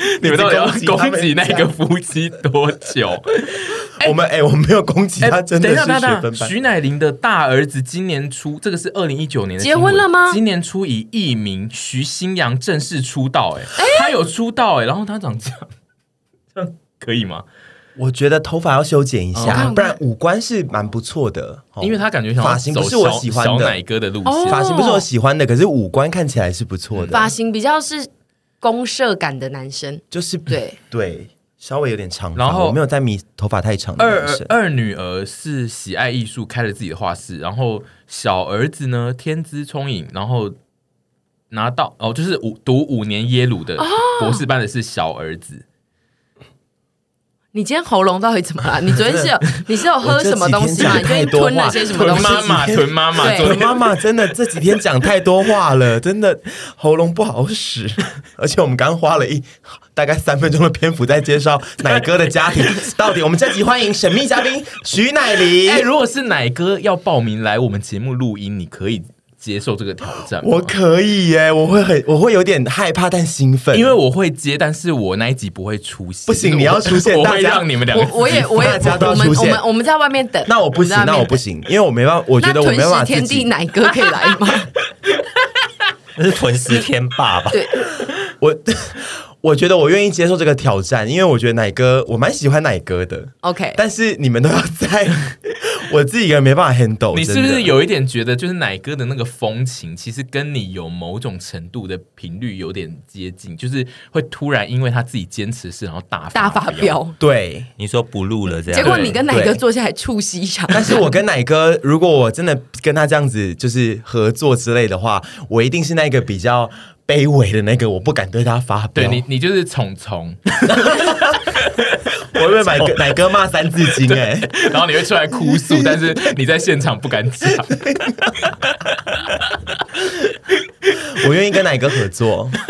你们到底要他攻们击那个夫妻多久？ 哎我们哎、我们没有攻击 哎他，真的等一是下，等学一分下，班。徐乃麟的大儿子今年初，这个是二零一九年的结婚了吗今年初以艺名徐新阳正式出道、哎、他有出道哎、然后他长这样，这样可以吗？我觉得头发要修剪一我看下，我看不然五官是蛮不错的。哦因为他感觉想要发型不走是我小喜欢小的奶哥的路线，哦嗯发型不是我喜欢的，可是五官看起来是不错的，发型比较是公社感的男生，就是 对，对，稍微有点长发。然后我没有在迷头发太长的二男儿生。二女儿是喜爱艺术，开了自己的画室，然后小儿子呢天资聪颖，然后拿到哦，就是哦五读五年耶鲁的博士班的是小儿子，你今天喉咙到底怎么了？你昨天是 有你是有喝什么东西吗？我你这几昨天讲太天多吞话了些什么东屯西？妈妈，屯妈妈，对昨我天妈妈真的这几天讲太多话了，真的喉咙不好使， 而且我们刚花了一大概三分钟的篇幅在介绍奶哥的家庭。到底我们这集欢迎神秘嘉宾 徐乃麟。哎、如果是奶哥要报名来我们节目录音，你可以接受这个挑战吗我可以耶，我会很，我会有点害怕但兴奋，因为我会接，但是我那一集不会出现。不行我你要出现我大会家让你们两个我我也我也大家都要我们出我现们我们在外面等。那我不们，行在外面那我等不。行，因为我没办法，我觉那得我屯没办法食自天地己，奶哥可以来 吗？那是屯食天霸吧？对，我 我觉得我愿意接受这个挑战，因为我觉得奶哥我蛮喜欢奶哥的， OK，但是你们都要在， 我自己一个人没办法 handle，你是不真的是有一点觉得，就是奶哥的那个风情，其实跟你有某种程度的频率有点接近，就是会突然因为他自己坚持的事，然后大大发飙。飙。对？你说不录了这样，结果你跟奶哥对坐下来促膝一下，但是我跟奶哥，如果我真的跟他这样子就是合作之类的话，我一定是那个比较卑微的那个，我不敢对他发对飙。你，你就是虫虫，我会被奶哥奶哥骂三字 经哎、然后你会出来哭诉，但是你在现场不敢 讲。我愿意跟奶哥合作。